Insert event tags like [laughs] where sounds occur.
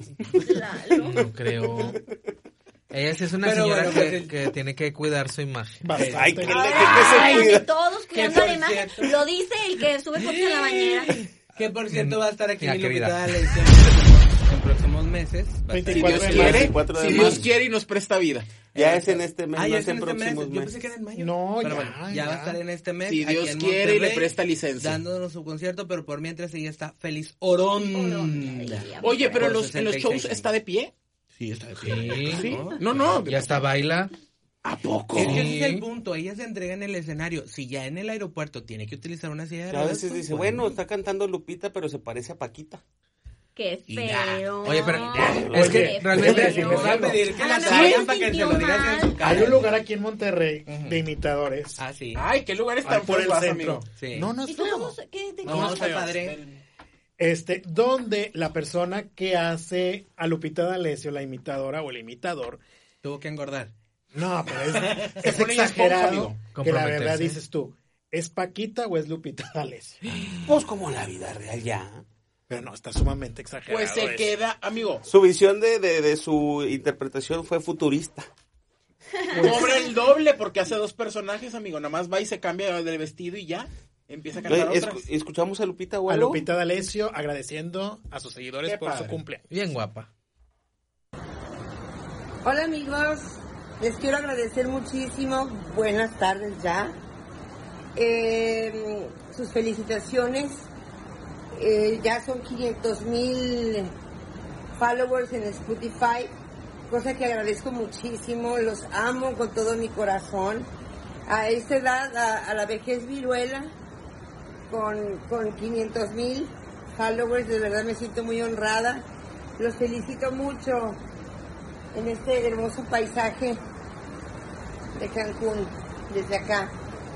No [laughs] creo. Ella sí es una Pero señora bueno, que, pues eh. el- que tiene que cuidar su imagen. Ay, que Ay, de todos cuidando por además. Lo dice el que sube fotos en la bañera. [laughs] Que por cierto va a estar aquí Ya, Ah, mi querida. Lupita D'Alessio en- en próximos meses. Va a estar Si aquí. Dios de quiere, marzo, 24 de si marzo. Dios quiere y nos presta vida. Ya es en este mes, Ah, no ya es es en en este mes. próximos Yo pensé meses. que era en mayo. No, Pero ya, bueno, ya, va a estar en este mes. Si aquí Dios en quiere y le Monterrey, presta licencia. Dándonos su concierto, pero por mientras ella está feliz. Oronda. Oye, pero Por los- en los 66 años. shows está de pie. Sí, está de Sí. No, no. Y hasta baila. ¿A poco? Es que ese Sí. es el punto, ella se entrega en el escenario. Si ya en el aeropuerto tiene que utilizar una silla de A ruedas. veces pues, dice, bueno, está cantando Lupita, pero se parece a Paquita. Qué ya. feo. Oye, Ah. pero es que Oye, realmente pero- Les voy a pedir que A la lo mejor traigan se para que se Ah, sintió lo digas en su mal. Hay un cara. lugar aquí en Monterrey de imitadores. Ah, sí. Ay, qué lugares Ahí tan por el feos vas, centro. amigo. Sí. No, no ¿Y es tú feo. cómo se- qué- de qué- No, está feos. padre. Este, donde la persona que hace a Lupita D'Alessio, la imitadora o el imitador, Tuvo que engordar. no, pero [laughs] es, es pone ya esponja, exagerado amigo. que la verdad Comprometerse. dices tú, ¿es Paquita o es Lupita [gasps] D'Alessio? Pues como la vida real ya. Pero no, está sumamente exagerado. Pues se eso. queda, [laughs] amigo. Su visión de, de, de su interpretación fue futurista. Cobra el doble porque hace dos personajes, amigo. Nada más va y se cambia de vestido y ya. Empieza a cantar Oye, otras. escu- escuchamos a Lupita, A güey. Lupita D'Alessio agradeciendo a sus seguidores Qué por su padre. cumpleaños. Bien guapa. Hola amigos, les quiero agradecer muchísimo. Buenas tardes ya. Eh, sus felicitaciones. Eh, ya son 500 mil followers en Spotify, cosa que agradezco muchísimo. Los amo con todo mi corazón. A esta edad, a, a la vejez viruela, con, con 500 mil followers, de verdad me siento muy honrada. Los felicito mucho en este hermoso paisaje de Cancún, desde acá.